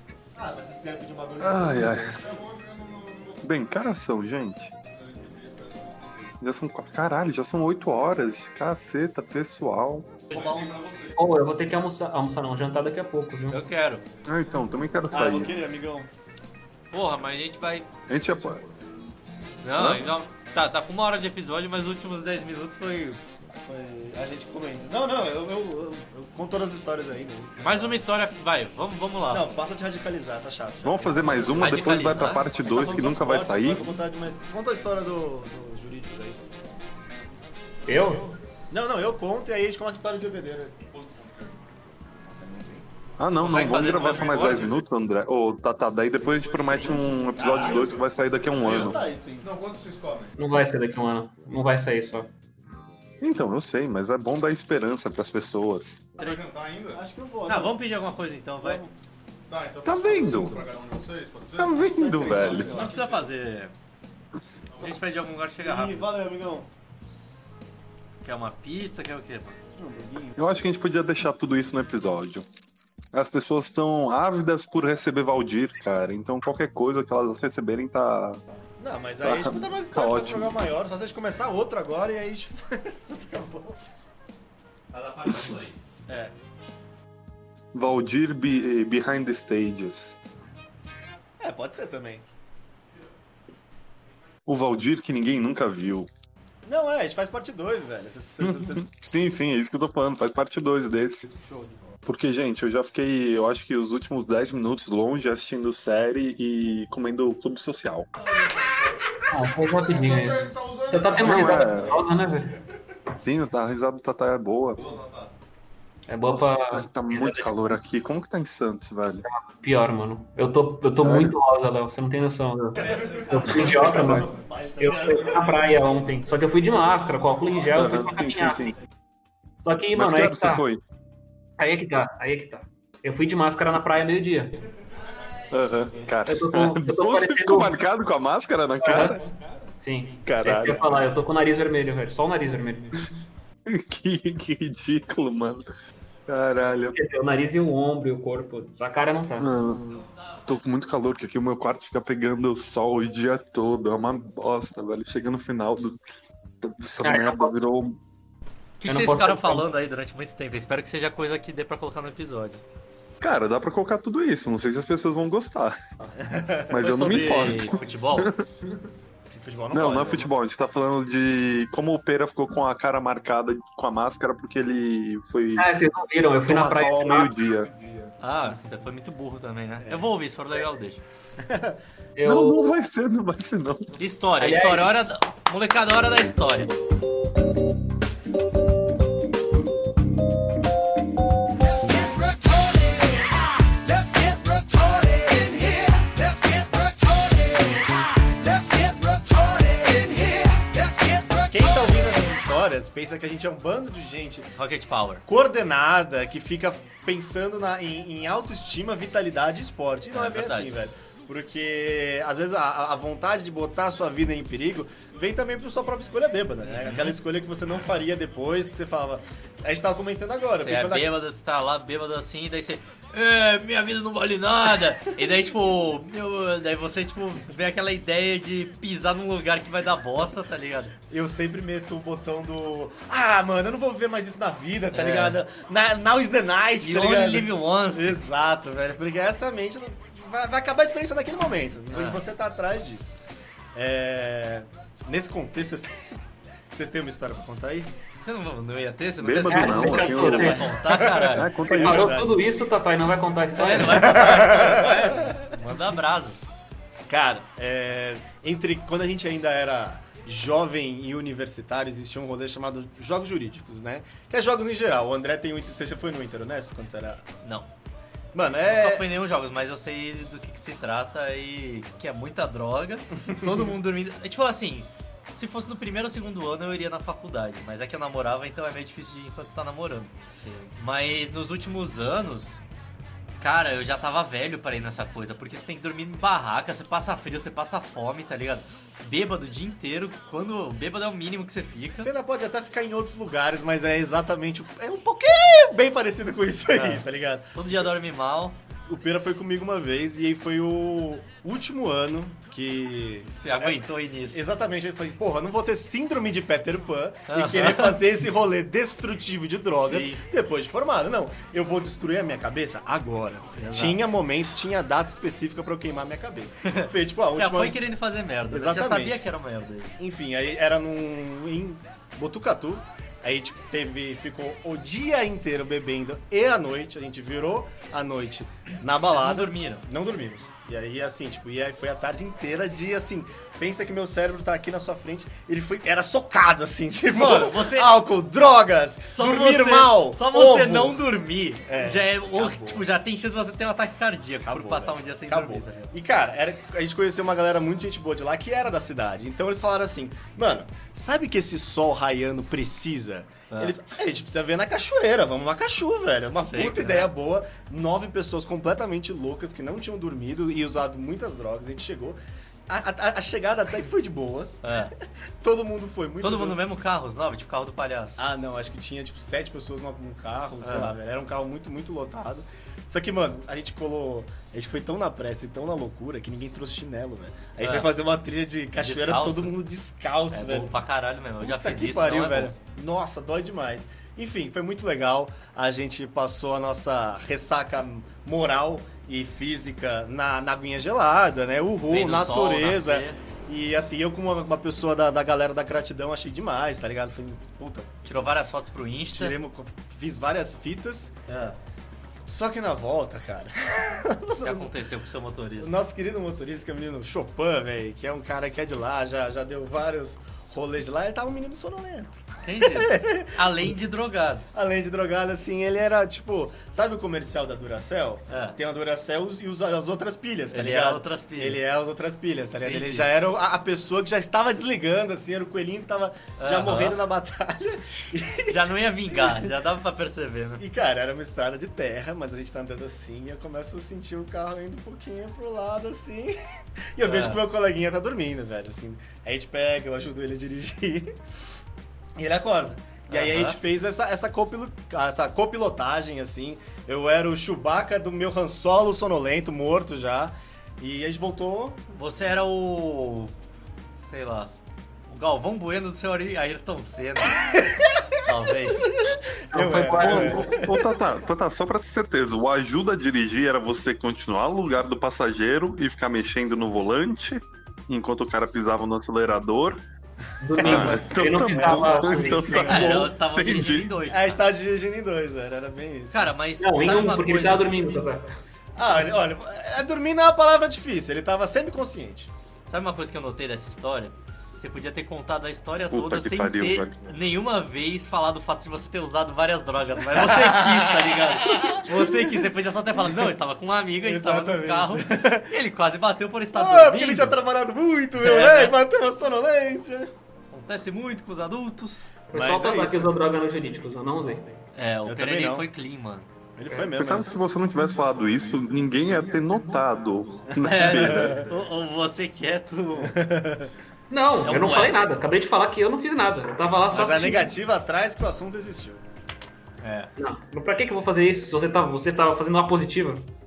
Ah, mas vocês querem pedir uma coisa? Ai, ai. Bem, que horas são, gente? Já são. qua- Caralho, já são 8 horas. Caceta, pessoal. Ou eu vou ter que almoçar, almoçar não, jantar daqui a pouco, viu? Eu quero. Ah, então, também quero Ah, eu vou sair. querer, amigão. Porra, mas a gente vai. A gente já. pa- Não, não. Tá, tá com uma hora de episódio, mas os últimos 10 minutos foi Foi a gente comendo. Não, não, eu, eu, eu, eu conto todas as histórias ainda. mais uma história. Vai, vamos, vamos lá. Ah, Não, passa de radicalizar, tá chato. Tá. tá Vamos fazer mais uma, depois vai pra parte 2 que nunca vai sair. Vou contar de mais- Conta a história do- dos jurídicos aí. Eu? Não, não, eu conto e aí a gente começa a história de bebedeira. Ah, não, não. Consegue Vamos fazer gravar mais só mais 10 episódio? minutos, André. Ô, tá, tá. Daí depois a gente promete um episódio 2 que vai sair daqui a um ano. Tá isso, hein? Não, quanto vocês comem? Não vai sair daqui a um ano. Não vai sair só. Então, eu sei, mas é bom dar esperança pras pessoas. Você vai jantar ainda? Acho que eu vou. Ah, né? vamos pedir alguma coisa então, vai. Vamos. Tá, então Tá posso fazer vendo? um pra cada um de vocês, pode ser? Tá vendo, velho? Não precisa fazer. Se a gente pedir em algum lugar, chega Ih, rápido. valeu, amigão. Quer uma pizza, quer o quê, mano? Um hamburguinho. Eu acho que a gente podia deixar tudo isso no episódio. As pessoas estão ávidas por receber Valdir, cara. Então qualquer coisa que elas receberem tá. Não, mas aí a gente conta mais história, Tá faz um ótimo. programa maior. Só se a gente começar outro agora e aí a gente... É. Valdir be- eh, Behind the Stages. É, pode ser também. O Valdir que ninguém nunca viu. Não, é, a gente faz parte 2, velho. Vocês- vocês- vocês- Sim, sim, é isso que eu tô falando. Faz parte 2 desse. Porque, gente, eu já fiquei, eu acho que os últimos 10 minutos longe assistindo série e comendo clube social. Ah, foi rapidinho aí. Você tá usando. Você tá tendo uma Não, risada é. gostosa, né, velho? Sim, tá- a risada do Tatá é boa. É boa Nossa, pra. cara, tá muito calor aqui. Como que tá em Santos, velho? Pior, mano. Eu tô, eu tô Sério? muito rosa, Léo. Você não tem noção, Léo. Eu fui idiota, mano. Eu eu fui na praia ontem. Só que eu fui de máscara, com óculos em gel, eu fui pra Sim, sim, caminhar. sim. Só que, Mas mano, que aí hora que você tá. foi? Aí é que tá, aí é que tá. Eu fui de máscara na praia meio-dia. Aham, cara. tá. Eu tô com- um. eu tô Você parecendo- ficou marcado com a máscara na cara? Sim. Caralho. É que eu ia falar, eu tô com o nariz vermelho, velho. Só o nariz vermelho. É. que, que ridículo, mano. Caralho. Quer dizer, O nariz e o ombro e o corpo. A cara não tá. Mano, tô com muito calor, porque aqui o meu quarto fica pegando o sol o dia todo. É uma bosta, velho. Chega no final do. Essa Cara, merda virou. um- O que, que não vocês posso ficaram pensar. falando aí durante muito tempo? Eu espero que seja coisa que dê pra colocar no episódio. Cara, dá pra colocar tudo isso. Não sei se as pessoas vão gostar. Mas eu não me Sobre importo. Futebol? Futebol Não, pode, não né? é futebol. A gente tá falando de como o Pera ficou com a cara marcada com a máscara porque ele foi Ah, vocês não viram, eu fui na tomar praia. sol ao meio-dia. Ah, você foi muito burro também, né? Eu vou ouvir, se for legal, eu deixo. Eu... Não, não vai ser, não vai ser, não. História, Aliás- história, hora da... molecada, hora da história. Quem tá ouvindo essas histórias pensa que a gente é um bando de gente Rocket Power. coordenada que fica pensando na- em, em autoestima, vitalidade e esporte. E não é, É bem verdade. assim, velho. Porque às vezes a, a vontade de botar a sua vida em perigo vem também por sua própria escolha bêbada, Uhum. né? Aquela escolha que você não faria depois, que você falava. A gente tava comentando agora. Você porque é quando a- bêbado, você tá lá bêbado assim, e daí você. É, minha vida não vale nada. E daí, tipo, meu, daí você, tipo, vê aquela ideia de pisar num lugar que vai dar bosta, tá ligado? Eu sempre meto o botão do. Ah, mano, eu não vou viver mais isso na vida, tá É. ligado? Na, now is the night, You tá only ligado? live once. Exato, velho. Porque essa mente não- vai, vai acabar a experiência naquele momento. Ah. E você tá atrás disso. É, Nesse contexto, vocês têm... vocês têm uma história pra contar aí? Você não, não ia ter? Você não Bêbado quer não, você aqui não eu- vai contar, caralho. Ah, conta aí. Parou verdade. tudo isso, Tatai, não vai contar a história? É, não vai contar a história, vai. Manda brasa. Cara, é, entre quando a gente ainda era jovem e universitário, existia um rolê chamado Jogos Jurídicos, né? Que é jogos em geral. O André tem o Inter. Você já foi no Inter, né? Quando você era. Não, Mano, nunca é. fui em nenhum jogo, mas eu sei do que, que se trata e que é muita droga. Todo mundo dormindo. É tipo assim. Se fosse no primeiro ou segundo ano, eu iria na faculdade. Mas é que eu namorava, então é meio difícil de ir enquanto você tá namorando. Mas nos últimos anos, cara, eu já tava velho pra ir nessa coisa. Porque você tem que dormir em barraca, você passa frio, você passa fome, tá ligado? Bêbado o dia inteiro. Quando bêbado é o mínimo que você fica. Você ainda pode até ficar em outros lugares, mas é exatamente. o- É um pouquinho bem parecido com isso aí, É. tá ligado? Todo dia dorme mal. o Pera foi comigo uma vez e aí foi o último ano que. Você aguentou aí nisso. Exatamente, ele falou assim, porra, não vou ter síndrome de Peter Pan e querer fazer esse rolê destrutivo de drogas Sim. depois de formado. Não, eu vou destruir a minha cabeça agora. Tinha momento, tinha data específica pra eu queimar a minha cabeça. Foi tipo a Já última. foi querendo fazer merda. Você já Exatamente. sabia que era merda. Enfim, aí era num. em Botucatu. Aí tipo, teve, ficou o dia inteiro bebendo e a noite. A gente virou a noite na Vocês não balada. dormiram. Não dormimos. E aí, assim, tipo, e aí foi a tarde inteira de, assim, pensa que meu cérebro tá aqui na sua frente, ele foi, era socado, assim, tipo, Mano, você- álcool, drogas, Só dormir você, mal, Só você ovo. não dormir É, já é. ou, acabou. tipo, já tem chance de você ter um ataque cardíaco por Acabou, passar velho. um dia sem Acabou. dormir. tá ligado? E, cara, era- a gente conheceu uma galera muito gente boa de lá que era da cidade. Então eles falaram assim, mano, sabe que esse sol raiando precisa? Ah. Ele, "É, a gente precisa ver na cachoeira, vamos na cachu, velho. Uma Sei, né? puta cara. ideia boa. Nove pessoas completamente loucas que não tinham dormido e usado muitas drogas. A gente chegou. A, a- a chegada até que foi de boa. É. Todo mundo foi muito Todo mundo no doido. mesmo carro, os nove, tipo carro do palhaço. Ah, não, acho que tinha tipo sete pessoas num- num carro, sei Ah. lá, velho. Era um carro muito, muito lotado. Só que, mano, a gente colou. A gente foi tão na pressa e tão na loucura que ninguém trouxe chinelo, velho. A gente Ah. foi fazer uma trilha de cachoeira, Descalço? todo mundo descalço, é velho. bom pra caralho mesmo. Eu já Puta fiz que isso, pariu, não é velho. bom. Nossa, dói demais. Enfim, foi muito legal. A gente passou a nossa ressaca moral e física na, na aguinha gelada, né? Uhul, Vendo o sol natureza. nascer. E assim, eu como uma, uma pessoa da, da galera da gratidão achei demais, tá ligado? Falei, puta, Tirou várias fotos pro Insta. tirei, fiz várias fitas. É. Só que na volta, cara, O que aconteceu pro seu o motorista? nosso querido motorista, que é o menino Chopin, velho, que é um cara que é de lá, já, já deu vários rolês de lá, ele tava um menino sonolento. Entendi. Além de drogado. Além de drogado, assim, ele era tipo. Sabe o comercial da Duracell? É. Tem a Duracell e os- as outras pilhas, tá Ele é ligado? as outras pilhas. Ele é as outras pilhas, tá ligado? Ele Entendi. já era a, a pessoa que já estava desligando, assim, era o coelhinho que tava já Aham. morrendo na batalha. E, Já não ia vingar, já dava pra perceber, né? e, cara, era uma estrada de terra, mas a gente tá andando assim e eu começo a sentir o carro indo um pouquinho pro lado, assim. E eu vejo É. que meu coleguinha tá dormindo, velho, assim. Aí a gente pega, eu ajudo ele a dirigir. E ele acorda. E aí a Aham. gente fez essa, essa, copilo- essa copilotagem, assim. Eu era o Chewbacca do meu Han Solo sonolento, morto já. E a gente voltou. Você era o. sei lá. O Galvão Bueno do seu Ari- Ayrton Senna. Talvez. Eu foi era, para- eu era. Ô, ô, Tata, Tata, só pra ter certeza, o ajuda a dirigir era você continuar no lugar do passageiro e ficar mexendo no volante enquanto o cara pisava no acelerador. Dormimos. então eu não tá precisava bom, fazer então isso. tá né? Ah, bom. elas estavam entendi. dirigindo em dois. A gente tava dirigindo em dois, velho. Era bem isso. Cara, mas Não, em sabe um, uma porque ele coisa? tava dormindo. Tata. Ah, olha, olha, é, dormir não é uma palavra difícil. Ele tava semi-consciente. Sabe uma coisa que eu notei dessa história? Você podia ter contado a história Puta toda que sem pariu, ter velho. nenhuma vez falado o fato de você ter usado várias drogas, mas você quis, tá ligado? Você quis, você podia só ter falado, não, eu estava com uma amiga, eu estava no Exatamente. carro, ele quase bateu por estar Ah, porque tá dormindo. ele tinha trabalhado muito, meu, É. né? E Bateu uma sonolência. Acontece muito com os adultos. Foi Mas só o é Tata isso. que usou droga nos geníticos, eu não usei. É, o Eu também Pereira não. foi clean, mano. Ele foi mesmo. Você sabe né? que se você não tivesse falado isso, ninguém ia ter notado né? na feira. É, ou, ou você quieto. Não, É um eu não falei poeta. nada. Acabei de falar que eu não fiz nada. Eu tava lá Mas só. é a assistindo. negativa atrás que o assunto existiu. Não, mas pra que, que eu vou fazer isso se você tá, você tá fazendo uma positiva?